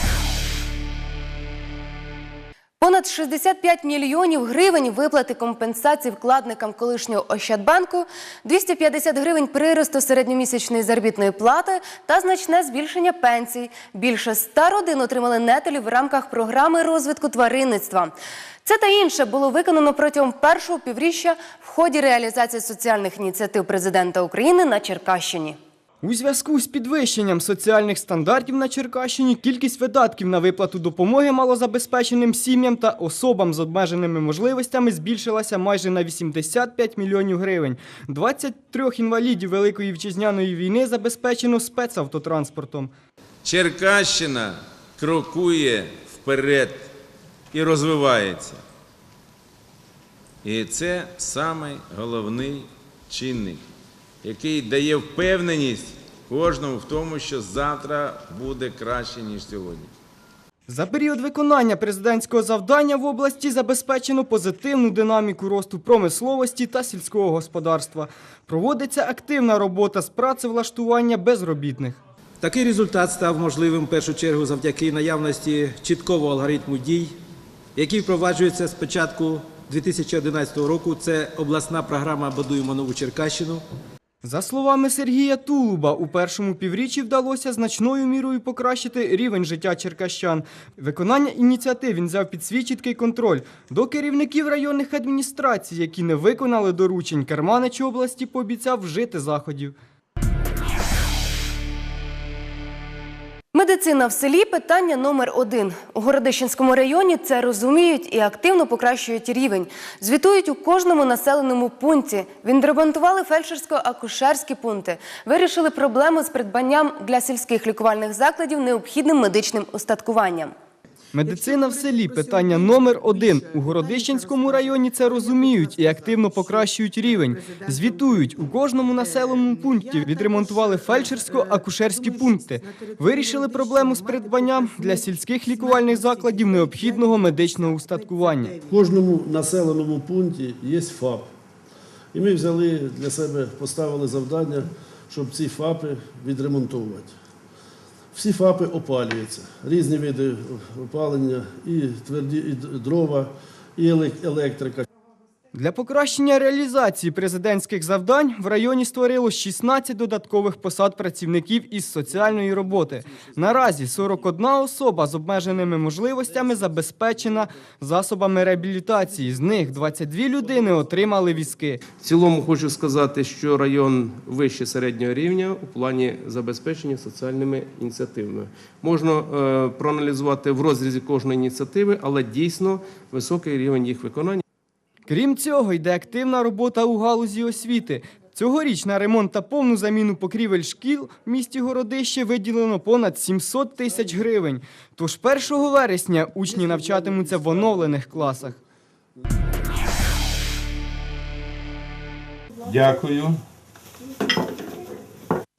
Понад 65 мільйонів гривень виплати компенсації вкладникам колишнього Ощадбанку, 250 гривень приросту середньомісячної заробітної плати та значне збільшення пенсій. Більше 100 родин отримали нетелі в рамках програми розвитку тваринництва. Це та інше було виконано протягом першого півріччя в ході реалізації соціальних ініціатив президента України на Черкащині. У зв'язку з підвищенням соціальних стандартів на Черкащині кількість видатків на виплату допомоги малозабезпеченим сім'ям та особам з обмеженими можливостями збільшилася майже на 85 мільйонів гривень. 23 інвалідів Великої вітчизняної війни забезпечено спецавтотранспортом. Черкащина крокує вперед і розвивається. І це самий головний чинник, який дає впевненість кожному в тому, що завтра буде краще, ніж сьогодні. За період виконання президентського завдання в області забезпечено позитивну динаміку росту промисловості та сільського господарства. Проводиться активна робота з працевлаштування безробітних. Такий результат став можливим в першу чергу завдяки наявності чіткого алгоритму дій, який впроваджується з початку 2011 року. Це обласна програма Будуємо нову Черкащину. За словами Сергія Тулуба, у першому півріччі вдалося значною мірою покращити рівень життя черкащан. Виконання ініціатив він взяв під свій чіткий контроль. До керівників районних адміністрацій, які не виконали доручень, Керманич області пообіцяв вжити заходів. Медицина в селі питання номер один. У Городищенському районі це розуміють і активно покращують рівень. Звітують у кожному населеному пункті. Відремонтували фельдшерсько-акушерські пункти. Вирішили проблему з придбанням для сільських лікувальних закладів необхідним медичним устаткуванням. Медицина в селі питання номер один. У Городищенському районі це розуміють і активно покращують рівень. Звітують у кожному населеному пункті. Відремонтували фельдшерсько-акушерські пункти. Вирішили проблему з придбанням для сільських лікувальних закладів необхідного медичного устаткування. В кожному населеному пункті є ФАП. І ми взяли для себе, поставили завдання, щоб ці ФАПи відремонтувати. Всі ФАПи опалюються. Різні види опалення, і тверді, і дрова, і електрика. Для покращення реалізації президентських завдань в районі створилось 16 додаткових посад працівників із соціальної роботи. Наразі 41 особа з обмеженими можливостями забезпечена засобами реабілітації. З них 22 людини отримали візки. В цілому хочу сказати, що район вище середнього рівня у плані забезпечення соціальними ініціативами. Можна е, проаналізувати в розрізі кожної ініціативи, але дійсно високий рівень їх виконання. Крім цього, йде активна робота у галузі освіти. Цьогоріч на ремонт та повну заміну покрівель шкіл в місті Городище виділено понад 700 тисяч гривень. Тож 1 вересня учні навчатимуться в оновлених класах. Дякую.